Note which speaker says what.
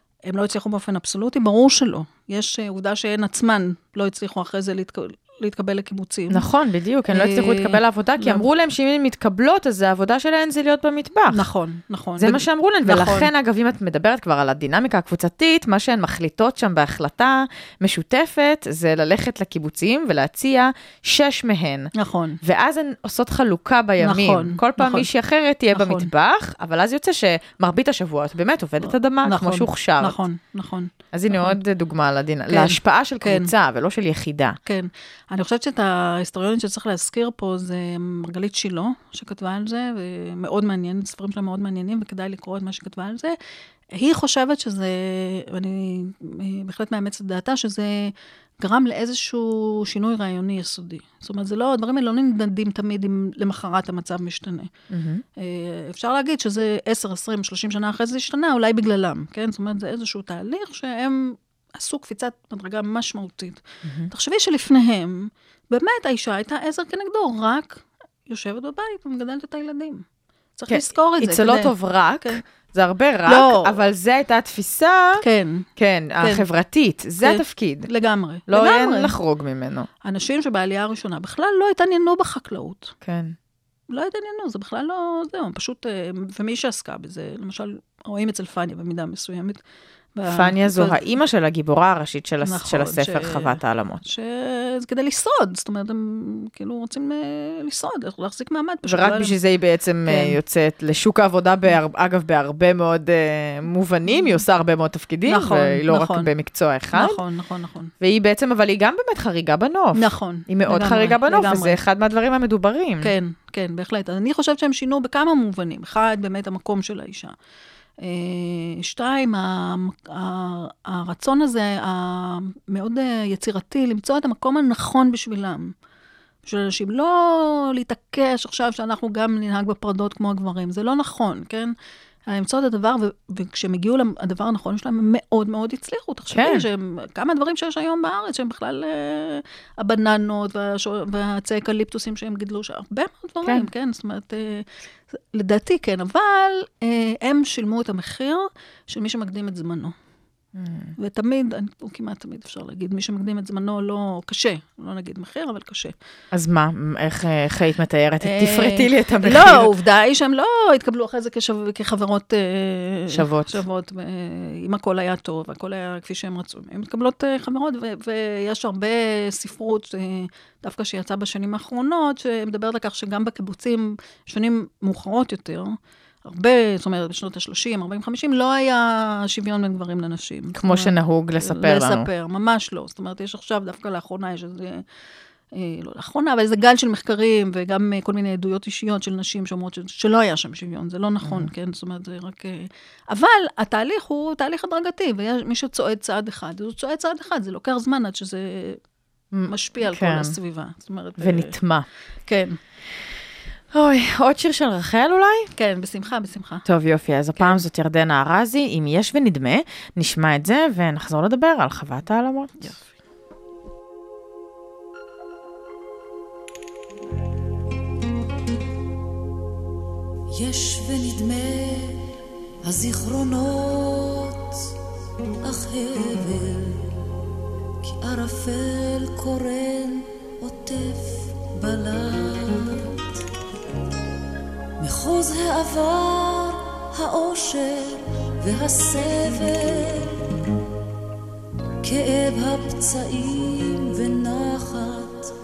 Speaker 1: הם לא הצליחו באופן אבסולוטי, ברור שלא. יש אה, עובדה שהן עצמן לא הצליחו אחרי זה להתק... להתקבל לקיבוצים.
Speaker 2: נכון, בדיוק, הן לא הצליחו
Speaker 1: אה,
Speaker 2: להתקבל לעבודה, כי
Speaker 1: לא.
Speaker 2: אמרו להם שאם הן מתקבלות, אז העבודה שלהן זה להיות במטבח.
Speaker 1: נכון, נכון.
Speaker 2: זה מה שאמרו להן,
Speaker 1: נכון.
Speaker 2: ולכן, אגב, אם את מדברת כבר על הדינמיקה הקבוצתית, מה שהן מחליטות שם בהחלטה משותפת, זה ללכת לקיבוצים ולהציע שש מהן.
Speaker 1: נכון.
Speaker 2: ואז הן עושות חלוקה בימים.
Speaker 1: נכון,
Speaker 2: כל פעם
Speaker 1: נכון.
Speaker 2: מישהי אחרת תהיה
Speaker 1: נכון.
Speaker 2: במטבח, אבל אז יוצא שמרבית השבוע את באמת עובדת אדמה,
Speaker 1: נכון,
Speaker 2: כמו שהוכשרת.
Speaker 1: נכון, נכון.
Speaker 2: אז הנה
Speaker 1: נכון.
Speaker 2: עוד דוגמה
Speaker 1: כן,
Speaker 2: להשפעה של
Speaker 1: כן.
Speaker 2: קבוצה ולא של יחידה.
Speaker 1: כן. אני חושבת שאת ההיסטוריונית שצריך להזכיר פה זה מרגלית שילה, שכתבה על זה, ומאוד מעניין, ספרים שלה מאוד מעניינים, וכדאי לקרוא את מה שכתבה על זה. היא חושבת שזה, ואני אה, בהחלט מאמצת את דעתה, שזה גרם לאיזשהו שינוי רעיוני יסודי. זאת אומרת, זה לא, הדברים האלה לא נמדדים תמיד אם למחרת המצב משתנה.
Speaker 2: מהמם.
Speaker 1: אה, אפשר להגיד שזה 10, 20, 30 שנה אחרי זה השתנה, אולי בגללם, כן? זאת אומרת, זה איזשהו תהליך שהם עשו קפיצת מדרגה משמעותית. תחשבי שלפניהם, באמת האישה הייתה עזר כנגדו, רק יושבת בבית ומגדלת את הילדים. צריך
Speaker 2: כן,
Speaker 1: לזכור את זה.
Speaker 2: זה לא טוב רק,
Speaker 1: כן.
Speaker 2: זה הרבה רק,
Speaker 1: לא.
Speaker 2: אבל זו הייתה התפיסה,
Speaker 1: כן,
Speaker 2: כן, החברתית, זה
Speaker 1: כן.
Speaker 2: התפקיד.
Speaker 1: לגמרי.
Speaker 2: לא אין
Speaker 1: לגמרי.
Speaker 2: לחרוג ממנו.
Speaker 1: אנשים שבעלייה הראשונה בכלל לא התעניינו בחקלאות.
Speaker 2: כן.
Speaker 1: לא התעניינו, זה בכלל לא, זהו, פשוט, אה, ומי שעסקה בזה, למשל, רואים אצל פניה במידה מסוימת.
Speaker 2: פניה זו האימא של הגיבורה הראשית של
Speaker 1: נכון,
Speaker 2: של הספר
Speaker 1: ש-
Speaker 2: חוות העלמות.
Speaker 1: שזה כדי לשרוד, זאת אומרת, הם כאילו רוצים אה, לשרוד, להחזיק מעמד. פשוט
Speaker 2: ורק
Speaker 1: לא
Speaker 2: בשביל זה היא בעצם אה,
Speaker 1: כן.
Speaker 2: יוצאת לשוק העבודה, בהר- אגב, בהרבה מאוד אה, מובנים, היא עושה הרבה מאוד תפקידים,
Speaker 1: נכון,
Speaker 2: והיא לא רק
Speaker 1: נכון.
Speaker 2: במקצוע אחד.
Speaker 1: נכון, נכון, נכון.
Speaker 2: והיא בעצם, אבל היא גם באמת חריגה בנוף.
Speaker 1: נכון.
Speaker 2: היא מאוד
Speaker 1: לגמרי,
Speaker 2: חריגה בנוף,
Speaker 1: לגמרי.
Speaker 2: וזה אחד מהדברים המדוברים.
Speaker 1: כן, כן, בהחלט. אני חושבת שהם שינו בכמה מובנים. אחד, באמת המקום של האישה. שתיים, הרצון הזה, המאוד אה, יצירתי, למצוא את המקום הנכון בשבילם. בשביל אנשים, לא להתעקש עכשיו שאנחנו גם ננהג בפרדות כמו הגברים, זה לא נכון, כן? אלא למצוא את הדבר, ו- וכשהם הגיעו לדבר הנכון שלהם, הם מאוד מאוד הצליחו. תחשבי
Speaker 2: כן.
Speaker 1: שהם, כמה דברים שיש היום בארץ, שהם בכלל אה, הבננות והשו- והעצי אקליפטוסים שהם גידלו, שם, הרבה מאוד דברים, כן? כן? זאת אומרת, אה, לדעתי כן, אבל אה, הם שילמו את המחיר של מי שמקדים את זמנו. ותמיד, אני- או כמעט תמיד אפשר להגיד, מי שמקדים את זמנו לא קשה, לא נגיד מחיר, אבל קשה.
Speaker 2: אז מה, איך איך היית מתארת?
Speaker 1: אה,
Speaker 2: תפרטי לי את המחיר.
Speaker 1: לא, העובדה היא שהם לא התקבלו אחרי זה כשו- כחברות... אה,
Speaker 2: שוות.
Speaker 1: שוות, אה, אם הכל היה טוב, הכל היה כפי שהם רצו. הן מתקבלות חברות, ו- ויש הרבה ספרות, דווקא שיצאה בשנים האחרונות, שמדברת על כך שגם בקיבוצים, שנים מאוחרות יותר, הרבה, זאת אומרת, בשנות ה-30, 40, 50, לא היה שוויון בין גברים לנשים.
Speaker 2: כמו
Speaker 1: אומרת,
Speaker 2: שנהוג לספר לנו.
Speaker 1: לספר, ממש לא. זאת אומרת, יש עכשיו, דווקא לאחרונה, יש איזה... אה, לא לאחרונה, אבל איזה גל של מחקרים, וגם אה, כל מיני עדויות אישיות של נשים שאומרות ש- שלא היה שם שוויון, זה לא נכון, כן? זאת אומרת, זה רק... אה, אבל התהליך הוא תהליך הדרגתי, ומי שצועד צעד אחד, הוא צועד צעד אחד, זה לוקח זמן עד שזה משפיע על כל
Speaker 2: כן.
Speaker 1: הסביבה. זאת אומרת...
Speaker 2: ונטמע.
Speaker 1: כן,
Speaker 2: אוי, עוד שיר של רחל אולי?
Speaker 1: כן, בשמחה, בשמחה.
Speaker 2: טוב, יופי, אז
Speaker 1: כן.
Speaker 2: הפעם זאת ירדנה ארזי, אם יש ונדמה, נשמע את זה ונחזור לדבר על חוות העלמות.
Speaker 1: יופי.
Speaker 3: יש ונדמה הזיכרונות, אך הבל, כי ערפל קורן עוטף בלט. מחוז העבר, האושר והסבל, כאב הפצעים ונחת